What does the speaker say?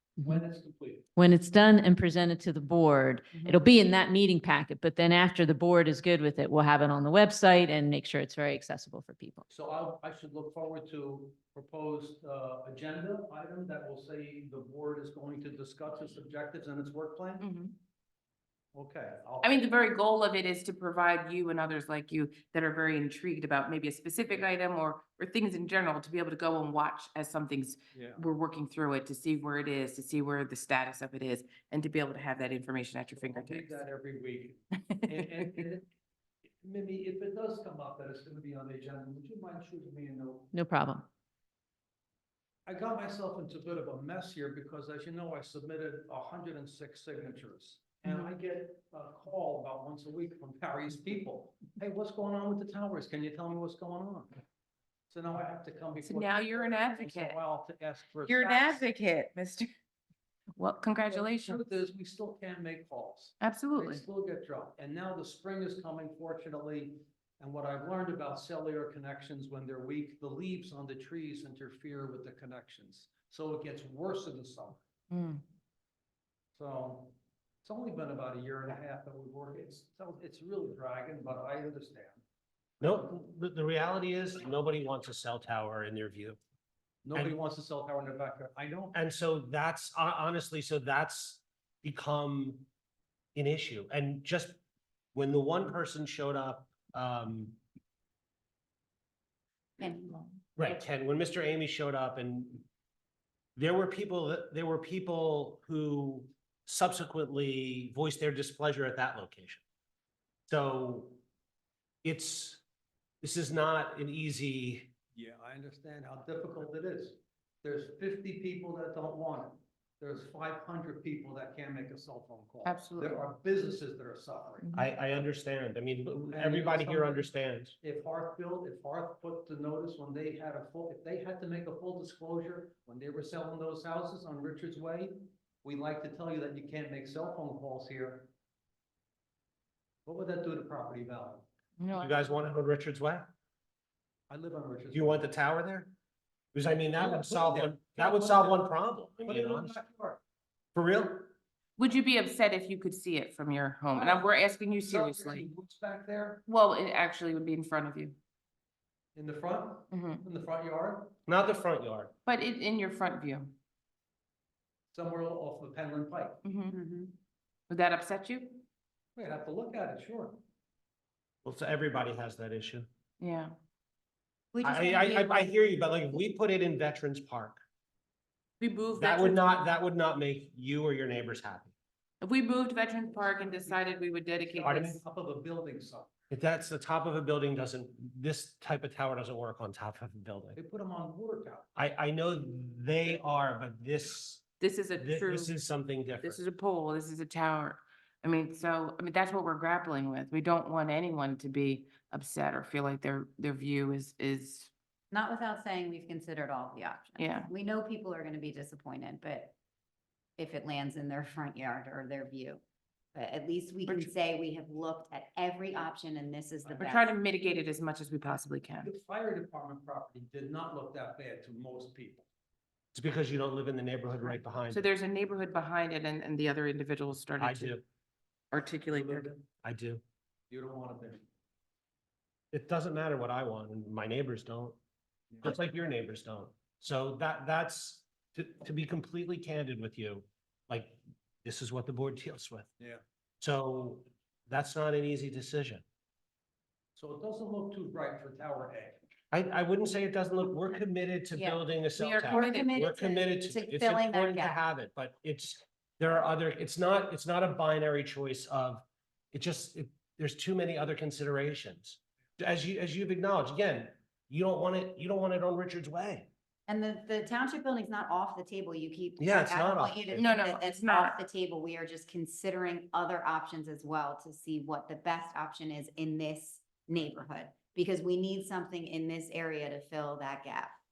when it's completed. When it's done and presented to the board, Mm-hmm. it'll be in that meeting packet, but then after the board is good with it, we'll have it on the website and make sure it's very accessible for people. So I'll, I should look forward to proposed, uh, agenda item that will say the board is going to discuss its objectives and its work plan? Mhm. Okay. I'll- I mean, the very goal of it is to provide you and others like you that are very intrigued about maybe a specific item or, or things in general to be able to go and watch as something's, Yeah. we're working through it to see where it is, to see where the status of it is, and to be able to have that information at your I read fingertips. that every week. And, and, and it- Mimi, if it does come up that it's gonna be on the agenda, would you mind shooting me a note? No problem. I got myself into a bit of a mess here because as you know, I submitted hundred and six signatures. And Mm-hmm. I get a call about once a week from various people. Hey, what's going on with the towers? Can you tell me what's going on? So now I have to come So before. now you're an once in a advocate. while to ask for. You're an facts. advocate, Mr. Well, But the congratulations. Truth is, we still can make calls. Absolutely. They still get dropped. And now the spring is coming fortunately. And what I've learned about cellular connections, when they're weak, the leaves on the trees interfere with the connections. So it gets worse in the summer. Mm. So it's only been about a year and a half that we've worked. It's, so it's really dragging, but I understand. No, the, the reality is, nobody wants a cell tower in their view. Nobody wants to sell power in their backyard. I know. And so that's hon- honestly, so that's become an issue. And just when the one person showed up, um, right, Ken, when Mr. Amy showed up and there were people that, there were people who subsequently voiced their displeasure at that location. So it's, this is not an easy, Yeah, I understand how difficult it is. There's fifty people that don't want it. There's five hundred people that can't make a cell phone call. Absolutely. There are businesses that are suffering. Mhm. I, I understand. I mean, And you know everybody here something? understands. If Hearth built, if Hearth put the notice when they had a full, if they had to make a full disclosure when they were selling those houses on Richards Way, we like to tell you that you can't make cell phone calls here. What would that do to property value? Oh, No, You guys want it on Richards Way? I live on Richards. Do you want the tower there? Because I mean, that Yeah, put would it solve there. one, Yeah, that would put it solve there. one problem. I Put mean, it in the honestly. backyard. For real? Would you be upset if you could see it from your home? And I- we're asking you Sell your seriously. Woods back there Well, it actually would be in front of you. in the front, Mm-hmm. Mhm. in the front yard, Not the front yard. But it, in your front view. somewhere off of Penland Pike. Mm-hmm. Mhm. Would that upset you? We'd have to look at it, sure. Well, so everybody has that issue. Yeah. I, I, I, I hear you, but like, if we put it in Veterans Park, We Oh, moved. that would Veterans not, Park- that would not make you or your neighbors happy. If we moved Veterans Park and decided we would dedicate Pardon me? this, Up of a building somewhere. If that's the top of a building doesn't, this type of tower doesn't work on top of a building. They put them on water tower. I, I know they are, but this, this is a thi- true, this is something different. this is a pole, this is a tower. I mean, so, I mean, that's what we're grappling with. We don't want anyone to be upset or feel like their, their view is, is, Not without saying we've considered all the options. Yeah. We know people are gonna be disappointed, but if it lands in their front yard or their view. But at least we We're can tr- say we have looked at every option and this is the we're trying to best. mitigate it as much as we possibly can. The fire department property did not look that bad to most people. It's because you don't live in the neighborhood right behind. So it. there's a neighborhood behind it and, and the other individuals I started to do, articulate their. I do. You don't want it there. It doesn't matter what I want, and my neighbors don't. Just like your neighbors don't. So that, that's, to, to be completely candid with you, like, this is what the board deals with. Yeah. So that's not an easy decision. So it doesn't look too bright for Tower A. I, I wouldn't say it doesn't look, we're committed to Yeah. building a cell are tower. committed We're committed to, it. it's filling that important to gap. have it, but it's, there are other, it's not, it's not a binary choice of, it just, it- there's too many other considerations. As you, as you've acknowledged, again, you don't want it, you don't want it on Richard's Way. And the, the township building's not off the table. You keep. Yeah, it's I don't not want off you to the think table. No, that no, that's it's not. Off the table. We are just considering other options as well to see what the best option is in this neighborhood. Because we need something in this area to fill that gap.